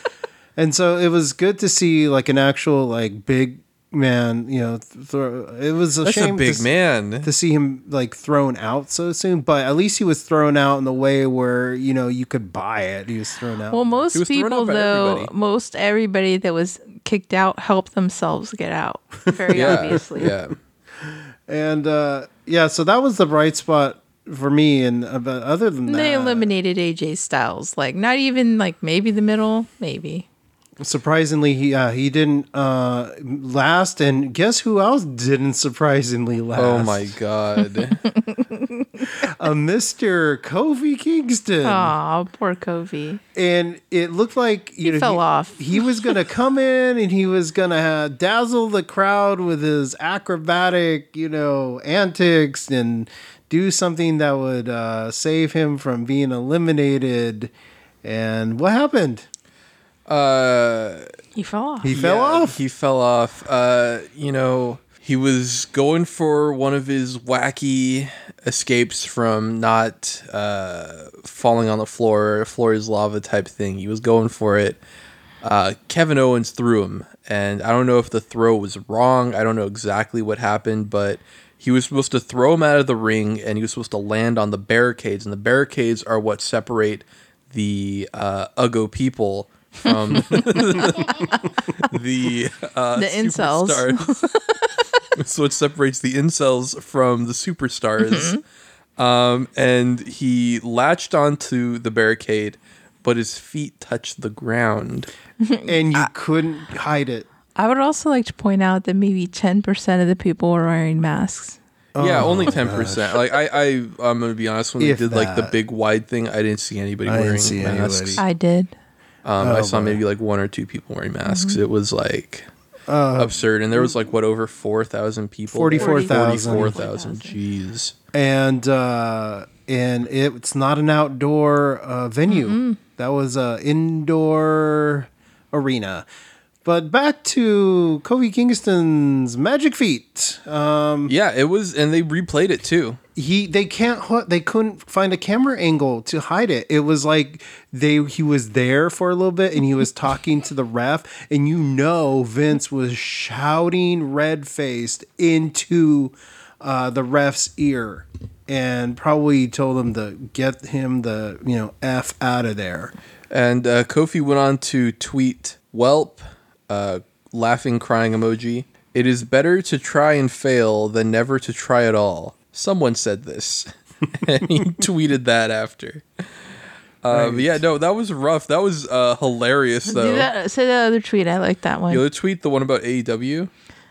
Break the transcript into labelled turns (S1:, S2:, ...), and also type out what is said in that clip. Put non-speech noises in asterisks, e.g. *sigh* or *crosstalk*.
S1: And so it was good to see like an actual like big man. You know, th- throw, it was a
S2: that's a
S1: shame
S2: big
S1: to, s-
S2: man.
S1: to see him like thrown out so soon. But at least he was thrown out in the way where you know you could buy it. He was thrown out.
S3: Well, most
S2: was thrown
S3: people
S2: out by
S3: though,
S2: everybody.
S3: most everybody that was kicked out helped themselves get out.
S2: *laughs*
S3: Very
S2: yeah,
S3: obviously.
S2: yeah.
S1: and uh, yeah, so that was the bright spot for me. And uh, but other than
S3: They
S1: that,
S3: eliminated AJ Styles. Like not even like maybe the middle, maybe.
S1: surprisingly, he uh, he didn't uh, last. And guess who else didn't surprisingly last?
S2: Oh my god.
S1: *laughs* a Mister Kofi Kingston.
S3: Aw, poor Kofi.
S1: and it looked like you know
S3: fell
S1: he,
S3: off.
S1: he was
S3: *laughs*
S1: gonna come in and he was gonna uh, dazzle the crowd with his acrobatic you know antics and do something that would uh, save him from being eliminated and what happened
S2: uh,
S3: He fell off.
S1: he fell
S2: yeah,
S1: off
S2: He fell off. Uh, you know, he was going for one of his wacky escapes from not uh, falling on the floor, floor is lava type thing. He was going for it. Uh, Kevin Owens threw him, and I don't know if the throw was wrong. I don't know exactly what happened, but he was supposed to throw him out of the ring, and he was supposed to land on the barricades, and the barricades are what separate the uh, Uggo people from the uh,
S3: *laughs* The incels.
S2: superstars. *laughs* it's what separates the incels from the superstars.
S3: Mm-hmm.
S2: Um, and he latched onto the barricade, but his feet touched the ground.
S1: and you couldn't hide it
S3: I would also like to point out that maybe ten percent of the people were wearing masks.
S2: yeah, only ten percent. Like I, I, I'm gonna be honest. When
S1: Oh, If
S2: they did like the
S1: that.
S2: big wide thing, I didn't see anybody
S1: didn't
S2: wearing
S1: see Oh,
S2: masks.
S3: I did.
S2: Um, I saw maybe like one or two people wearing masks.
S3: Mm-hmm.
S2: It was like
S1: Oh.
S2: absurd, and there was like what over four thousand people.
S1: 44,000.
S2: Forty-four thousand. Jeez.
S1: and uh and it's not an outdoor uh, venue. That was a indoor arena. But back to Kofi Kingston's magic feet. Um,
S2: Yeah, it was, and they replayed it too.
S1: he they can't hu- they couldn't find a camera angle to hide it. It was like they he was there for a little bit and he was talking to the ref and you know Vince was shouting red faced into uh, the ref's ear and probably told him to get him the you know f out of there.
S2: And uh, Kofi went on to tweet, "Welp," uh, laughing crying emoji. It is better to try and fail than never to try at all. Someone said this, *laughs* and he tweeted that after. Uh, but yeah, no, that was rough. That was uh, hilarious though.
S3: Do that, say the other tweet. I like that one.
S2: The other tweet, the one about E AEW.